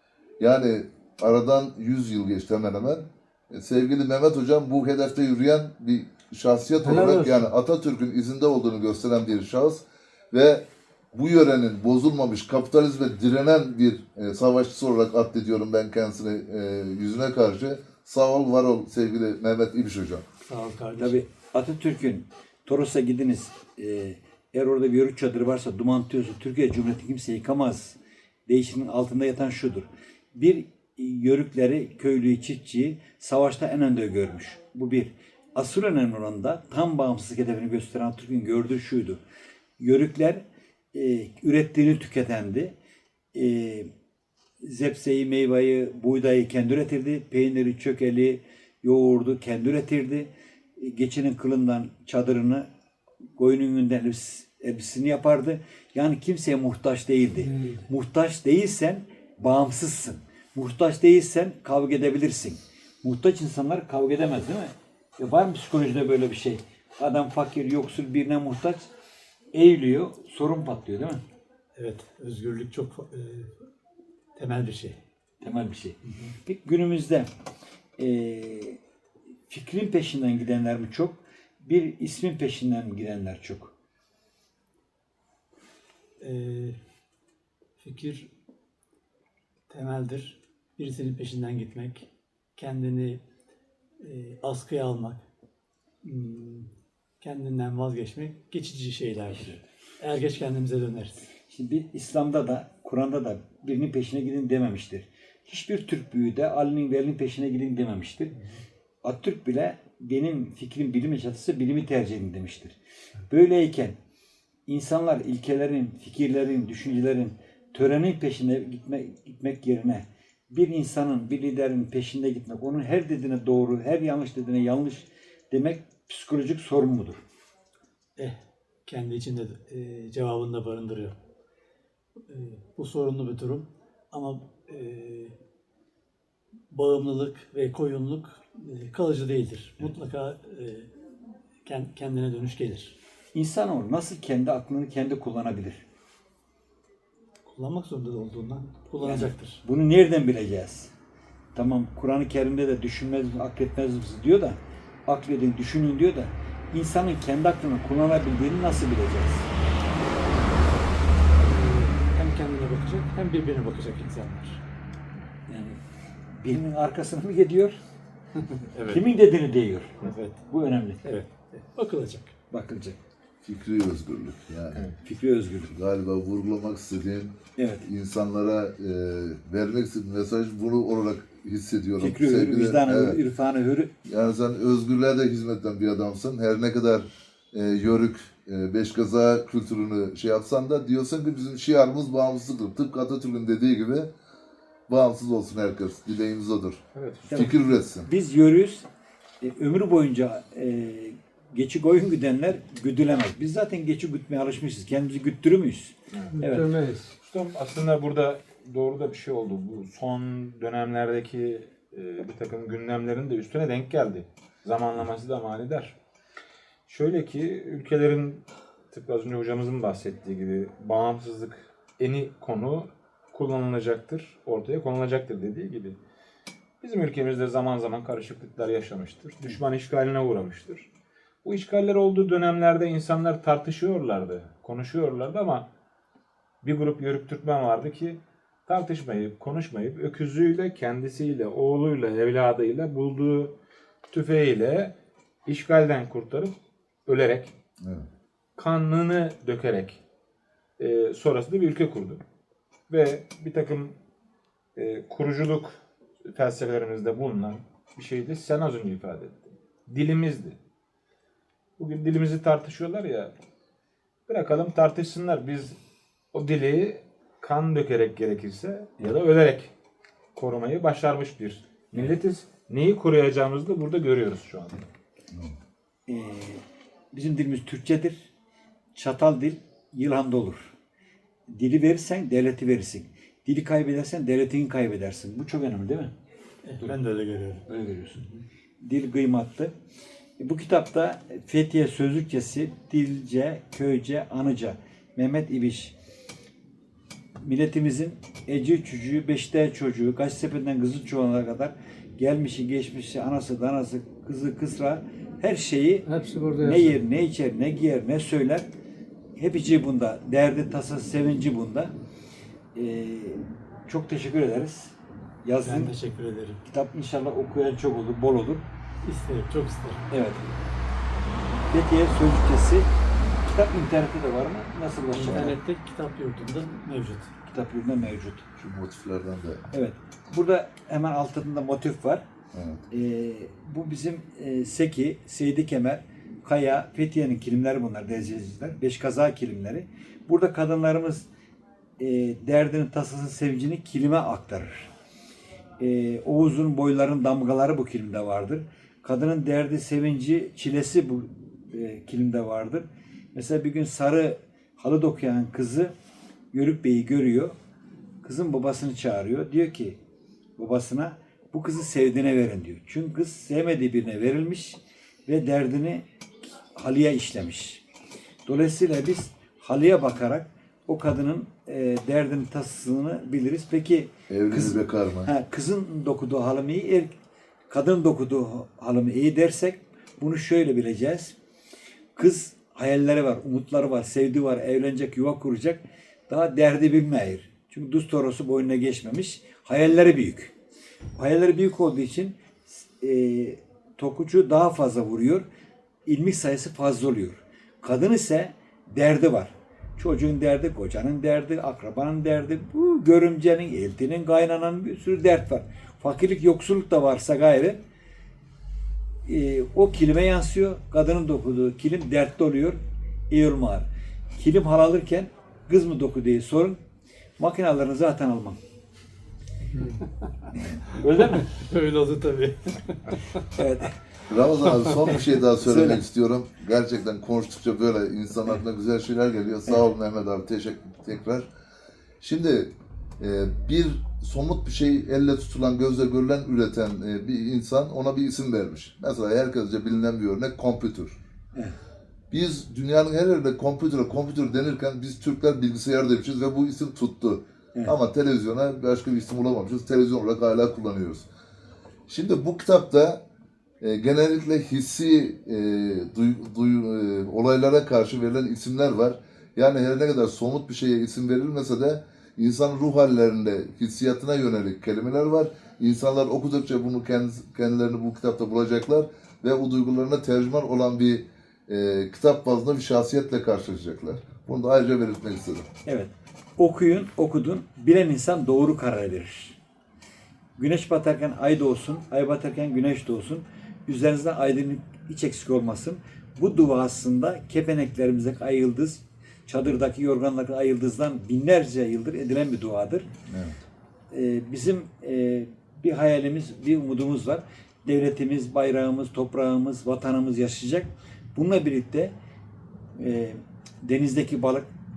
Yani aradan 100 yıl geçti hemen hemen. E, sevgili Mehmet Hocam bu hedefte yürüyen bir şahsiyet Helal olarak olsun. yani Atatürk'ün izinde olduğunu gösteren bir şahıs ve bu yörenin bozulmamış kapitalizme direnen bir e, savaşçısı olarak addediyorum ben kendisini e, yüzüne karşı. Sağ ol, var ol sevgili Mehmet İbiş Hocam. Sağ ol kardeşim. Tabii Atatürk'ün Toros'a gidiniz. e, eğer orada bir yörük çadırı varsa duman tüyosu Türkiye Cumhuriyeti kimse yıkamaz. Değişinin altında yatan şudur. Bir yörükleri, köylüyü, çiftçiyi savaşta en önde görmüş. Bu bir. Asıl önemli olan da tam bağımsızlık hedefini gösteren Atatürk'ün gördüğü şuydu. Yörükler e, ürettiğini tüketendi. E, zepseyi, meyveyi, buğdayı kendi üretirdi. Peyniri, çökeli, yoğurdu kendi üretirdi. E, Geçinin kılından çadırını, koyunun yünden elbis- elbisesini yapardı. Yani kimseye muhtaç değildi. Muhtaç değilsen bağımsızsın. Muhtaç değilsen kavga edebilirsin. Muhtaç insanlar kavga edemez değil mi? E var mı psikolojide böyle bir şey? Adam fakir, yoksul birine muhtaç eğiliyor, sorun patlıyor değil mi? Evet, özgürlük çok e, temel bir şey. Temel bir şey. Peki günümüzde eee, fikrin peşinden gidenler mi çok, bir ismin peşinden mi gidenler çok? E, fikir temeldir. Birisinin peşinden gitmek, kendini e, askıya almak, hmm, kendinden vazgeçmek geçici şeylerdir. Er geç kendimize döneriz. Şimdi bir İslam'da da, Kur'an'da da birinin peşine gidin dememiştir. Hiçbir Türk büyüğü de Ali'nin ve Ali'nin peşine gidin dememiştir. Atatürk bile benim fikrim bilime çatısı bilimi tercih edin demiştir. Böyleyken insanlar ilkelerin, fikirlerin, düşüncelerin, törenin peşine gitme, gitmek yerine bir insanın, bir liderin peşinde gitmek, onun her dediğine doğru, her yanlış dediğine yanlış demek psikolojik sorun mudur? Eh, kendi içinde e, cevabını da barındırıyor. E, bu sorunlu bir durum ama e, bağımlılık ve koyunluk e, kalıcı değildir. Mutlaka e, ken- kendine dönüş gelir. İnsanoğlu nasıl kendi aklını kendi kullanabilir? Kullanmak zorunda olduğundan kullanacaktır. Bunu nereden bileceğiz? Tamam Kur'an-ı Kerim'de de düşünmez misiniz, akletmez misiniz diyor da akledin, düşünün diyor da insanın kendi aklını kullanabildiğini nasıl bileceğiz? Hem kendine bakacak hem birbirine bakacak insanlar. Yani birinin arkasını mı gidiyor, Evet. kimin dediğini diyor. Evet. Bu önemli. Evet. Bakılacak. Bakılacak. Fikri özgürlük yani. Fikri özgürlük. Galiba vurgulamak istediğim Evet. insanlara e, vermek istediğim mesaj bunu olarak hissediyorum. Fikri Sevgili- vicdanı evet. hür, irfanı hür. Yani sen özgürlüğe de hizmet eden bir adamsın. Her ne kadar e, yörük, e, beş gaza kültürünü şey yapsan da diyorsun ki bizim şiarımız bağımsızlıktır. Tıpkı Atatürk'ün dediği gibi bağımsız olsun herkes. Dileğimiz odur. Evet. Fikir üretsin. Biz yörüyüz. E, ömür boyunca e, geçi koyun güdenler güdülemez. Biz zaten geçi gütmeye alışmışız. Kendimizi güttürür müyüz? Evet. Bitirmeyiz. Ustam aslında burada doğru da bir şey oldu. Bu son dönemlerdeki e, bir takım gündemlerin de üstüne denk geldi. Zamanlaması da manidar. Şöyle ki ülkelerin tıpkı az önce hocamızın bahsettiği gibi bağımsızlık eni konu kullanılacaktır, ortaya konulacaktır dediği gibi. Bizim ülkemizde zaman zaman karışıklıklar yaşamıştır. Düşman işgaline uğramıştır. Bu işgaller olduğu dönemlerde insanlar tartışıyorlardı, konuşuyorlardı ama bir grup Yörük Türkmen vardı ki tartışmayıp, konuşmayıp öküzüyle, kendisiyle, oğluyla, evladıyla, bulduğu tüfeğiyle işgalden kurtarıp ölerek, Evet. kanını dökerek e, sonrasında bir ülke kurdu. Ve bir takım e, kuruculuk felsefelerimizde bulunan bir şeydi. Sen az önce ifade ettin. Dilimizdi. Bugün dilimizi tartışıyorlar ya. Bırakalım tartışsınlar. Biz o dili kan dökerek gerekirse ya da ölerek korumayı başarmış bir milletiz. Neyi koruyacağımızı da burada görüyoruz şu anda. Ee, bizim dilimiz Türkçedir. Çatal dil yılanda olur. Dili verirsen devleti verirsin. Dili kaybedersen devletini kaybedersin. Bu çok önemli değil mi? Ben de öyle görüyorum. Öyle görüyorsun. Dil kıymatlı. Bu kitapta Fethiye Sözlükçesi, Dilce, Köyce, Anıca, Mehmet İbiş, milletimizin eci çocuğu, beşte çocuğu, Gazitepe'den Kızılçoğan'a kadar gelmişi, geçmişi, anası, danası, kızı, kısra her şeyi Hepsi burada ne yer, ne içer, ne giyer, ne söyler hepsi bunda. Derdi, tasası, sevinci bunda. Ee, çok teşekkür ederiz. Yazdığın Ben teşekkür ederim. kitap inşallah okuyan çok olur, bol olur. İsterim, çok isterim. Evet. Fethiye Sözlükçesi kitap internette de var mı? Nasıl ulaşacak? İnternette kitap yurdunda mevcut. Kitap yurdunda mevcut. Şu motiflerden de. Evet. Burada hemen altında motif var. Evet. Ee, bu bizim e, Seki, Seydi Kemer, Kaya, Fethiye'nin kilimleri bunlar değerli Beş kaza kilimleri. Burada kadınlarımız e, derdini, tasasını, sevincini kilime aktarır. E, Oğuz'un boyların damgaları bu kilimde vardır. Kadının derdi, sevinci, çilesi bu e, kilimde vardır. Mesela bir gün sarı halı dokuyan kızı Yörük Bey'i görüyor. Kızın babasını çağırıyor. Diyor ki babasına bu kızı sevdiğine verin diyor. Çünkü kız sevmediği birine verilmiş ve derdini halıya işlemiş. Dolayısıyla biz halıya bakarak o kadının e, derdinin tasasını biliriz. Peki Evli Kız- bekar mı? ha, kızın dokuduğu halı mı iyi, er, kadın dokuduğu halı mı iyi dersek bunu şöyle bileceğiz. Kız hayalleri var, umutları var, sevdiği var, evlenecek, yuva kuracak. Daha derdi bilmeyiz. Çünkü duz torosu boynuna geçmemiş. Hayalleri büyük. Hayalleri büyük olduğu için e, tokucu daha fazla vuruyor. İlmik sayısı fazla oluyor. Kadın ise derdi var. Çocuğun derdi, kocanın derdi, akrabanın derdi, bu görümcenin, eltinin, kaynananın bir sürü dert var. Fakirlik, yoksulluk da varsa gayrı e, o kilime yansıyor. Kadının dokuduğu kilim dertli oluyor. iyi olmaz. Kilim hal alırken kız mı doku diye sorun. Makinalarını zaten almam. Öyle mi? Öyle oldu tabii. Evet. Ramazan abi son bir şey daha söylemek Söyle. istiyorum. Gerçekten konuştukça böyle insan aklına güzel şeyler geliyor. Sağ ol Mehmet abi. Teşekkür tekrar. Şimdi e, bir somut bir şey elle tutulan, gözle görülen, üreten e, bir insan ona bir isim vermiş. Mesela herkesce bilinen bir örnek kompütür. Evet. Biz dünyanın her yerinde kompütüre kompütür denirken biz Türkler bilgisayar demişiz ve bu isim tuttu. Evet. Ama televizyona başka bir isim bulamamışız. Televizyon olarak hala kullanıyoruz. Şimdi bu kitapta e, genellikle hissi e, duy- duy- e, olaylara karşı verilen isimler var. Yani her ne kadar somut bir şeye isim verilmese de insan ruh hallerinde hissiyatına yönelik kelimeler var. İnsanlar okudukça bunu kendi- kendilerini bu kitapta bulacaklar ve o duygularına tercüman olan bir e, kitap bazında bir şahsiyetle karşılaşacaklar. Bunu da ayrıca belirtmek istedim. Evet. Okuyun, okudun. Bilen insan doğru karar verir. Güneş batarken ay doğsun, ay batarken güneş doğsun. Üzerinizden aydınlık hiç eksik olmasın. Bu duasında kepeneklerimizdeki ay yıldız, çadırdaki yorganlardaki ay yıldızdan binlerce yıldır edilen bir duadır. Evet. Ee, bizim e, bir hayalimiz, bir umudumuz var. Devletimiz, bayrağımız, toprağımız, vatanımız yaşayacak. Bununla birlikte e, denizdeki balık,